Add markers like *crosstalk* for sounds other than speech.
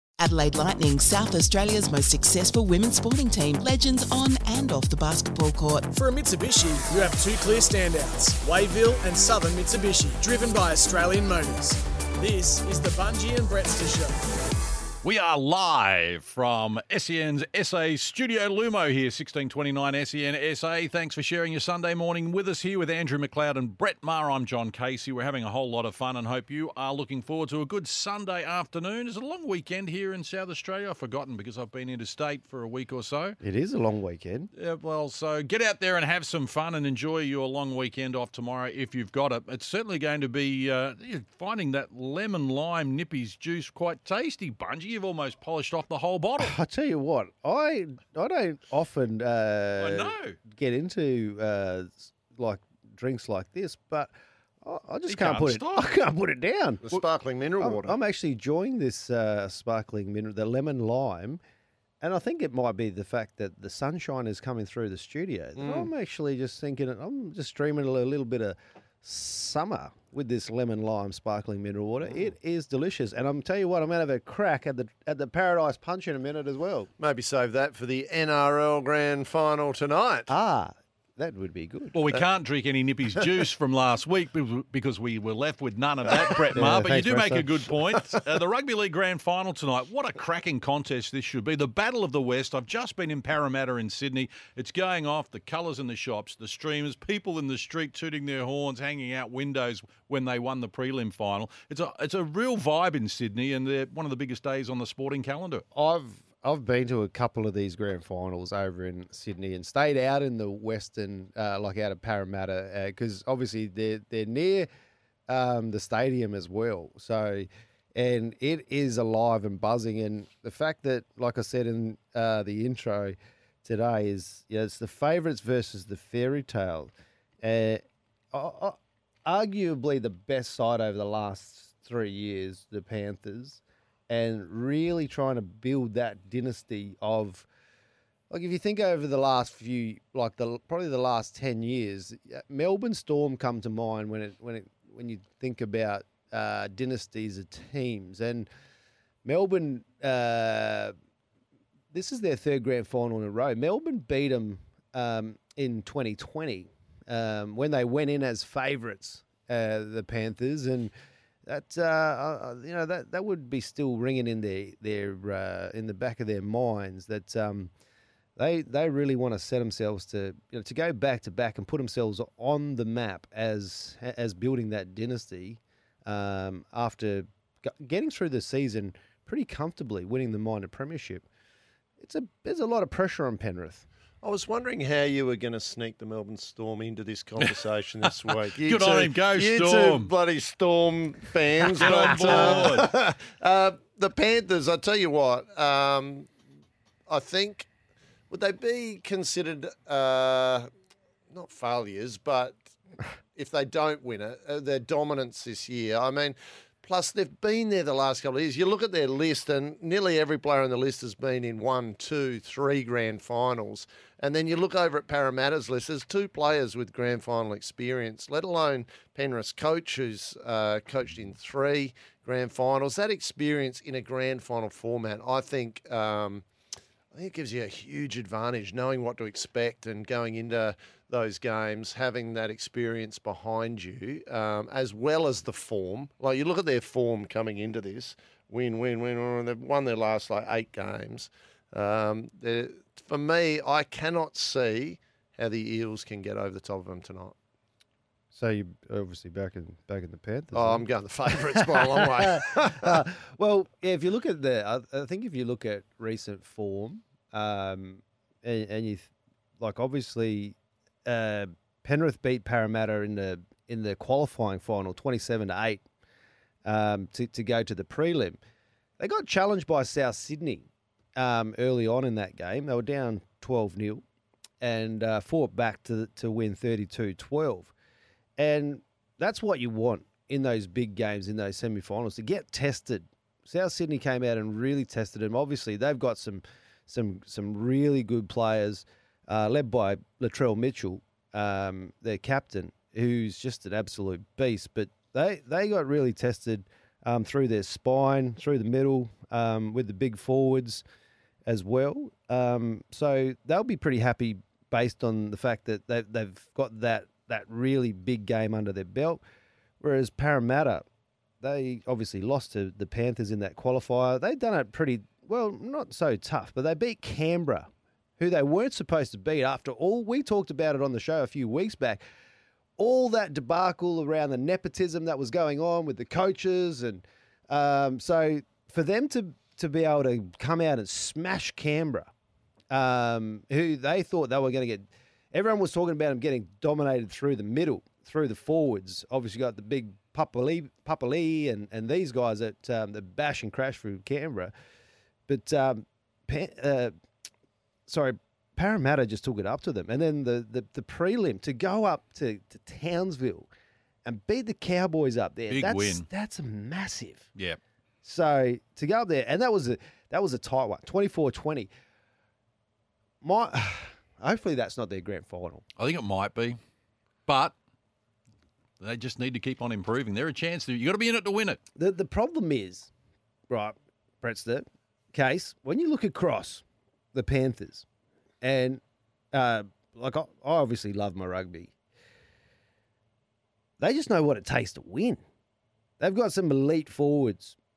Adelaide Lightning, South Australia's most successful women's sporting team, legends on and off the basketball court. For a Mitsubishi, you have two clear standouts Wayville and Southern Mitsubishi, driven by Australian Motors. This is the Bunji and Brettster Show. We are live from SEN's SA Studio Lumo here, 1629 SEN SA. Thanks for sharing your Sunday morning with us here with Andrew McLeod and Brett Maher. I'm John Casey. We're having a whole lot of fun and hope you are looking forward to a good Sunday afternoon. It's a long weekend here in South Australia. I've forgotten because I've been interstate for a week or so. It is a long weekend. Yeah, well, so get out there and have some fun and enjoy your long weekend off tomorrow if you've got it. It's certainly going to be uh, finding that lemon lime Nippy's juice quite tasty, Bunji you've almost polished off the whole bottle. *laughs* I tell you what, I I don't often uh, I know. get into uh, like drinks like this, but I, I just can't, can't put stop. it. I can't put it down. The sparkling mineral I'm, water. I'm actually enjoying this uh, sparkling mineral, the lemon lime, and I think it might be the fact that the sunshine is coming through the studio. Mm. I'm actually just thinking, I'm just dreaming a little, little bit of summer with this lemon lime sparkling mineral water. Mm. It is delicious, and I'm tell you what, I'm gonna have a crack at the at the Paradise Punch in a minute as well. Maybe save that for the NRL Grand Final tonight. Ah, that would be good. Well, we can't drink any Nippy's *laughs* juice from last week because we were left with none of that, Brett *laughs* Yeah, But thanks, you do make Brett. a good point. *laughs* Uh, the Rugby League Grand Final tonight. What a cracking contest this should be. The Battle of the West. I've just been in Parramatta in Sydney. It's going off. The colours in the shops, the streamers, people in the street tooting their horns, hanging out windows when they won the prelim final. It's a it's a real vibe in Sydney, and they're one of the biggest days on the sporting calendar. I've I've been to a couple of these grand finals over in Sydney and stayed out in the western, uh, like out of Parramatta, because obviously they're they're near um, the stadium as well. So, and it is alive and buzzing. And the fact that, like I said in uh, the intro today, is yeah, it's the favourites versus the fairy tale. Uh, arguably the best side over the last three years, the Panthers and really trying to build that dynasty of like if you think over the last few like the probably the last 10 years uh, Melbourne Storm come to mind when it when it when you think about uh, dynasties of teams. And Melbourne uh, this is their third grand final in a row. Melbourne beat them um, in 2020 um, when they went in as favourites uh, the Panthers. And that uh, uh, you know that that would be still ringing in their their uh, in the back of their minds that um, they they really want to set themselves to you know to go back to back and put themselves on the map as as building that dynasty um, after getting through the season pretty comfortably, winning the minor premiership. It's a there's a lot of pressure on Penrith. I was wondering how you were going to sneak the Melbourne Storm into this conversation this *laughs* week. You Good on him. Go you Storm. two bloody Storm fans. Get on uh, board. *laughs* uh, the Panthers, I tell you what, um, I think, would they be considered uh, not failures, but if they don't win it, uh, their dominance this year? I mean, plus they've been there the last couple of years. You look at their list, and nearly every player on the list has been in one, two, three grand finals. And then you look over at Parramatta's list, there's two players with grand final experience, let alone Penrith's coach, who's uh, coached in three grand finals. That experience in a grand final format, I think. Um, I think it gives you a huge advantage knowing what to expect and going into those games, having that experience behind you, um, as well as the form. Like you look at their form coming into this win, win, win, win. They've won their last like eight games. Um, for me, I cannot see how the Eels can get over the top of them tonight. So you obviously back in back in the Panthers. Oh. I'm going the favourites by a long way. *laughs* Uh, well, yeah, if you look at the, I, I think if you look at recent form, um, and, and you like obviously, uh, Penrith beat Parramatta in the in the qualifying final, twenty seven to eight, um, to to go to the prelim. They got challenged by South Sydney um, early on in that game. They were down twelve 0 and uh, fought back to to win 32-12. and that's what you want in those big games, in those semi-finals, to get tested South Sydney came out and really tested them. Obviously, they've got some some some really good players, uh, led by Latrell Mitchell, um, their captain, who's just an absolute beast. But they they got really tested um, through their spine, through the middle, um, with the big forwards as well. Um, so they'll be pretty happy based on the fact that they've, they've got that that really big game under their belt. Whereas Parramatta, they obviously lost to the Panthers in that qualifier. They've done it pretty well, not so tough, but they beat Canberra, who they weren't supposed to beat after all. We talked about it on the show a few weeks back. All that debacle around the nepotism that was going on with the coaches, and um, so for them to to be able to come out and smash Canberra, um, who they thought they were going to get. Everyone was talking about them getting dominated through the middle, through the forwards. Obviously, got the big Papali'i, and, and these guys that um, that bash and crash through Canberra. But um, uh, sorry, Parramatta just took it up to them, and then the the, the prelim to go up to, to Townsville and beat the Cowboys up there. Big that's, win. That's massive. Yeah. So to go up there, and that was a that was a tight one, 24-20. My, *sighs* hopefully that's not their grand final. I think it might be, but they just need to keep on improving. They're a chance to. You got to be in it to win it. The the problem is, right, Brettster, case when you look across the Panthers, and uh, like I, I obviously love my rugby. They just know what it takes to win. They've got some elite forwards,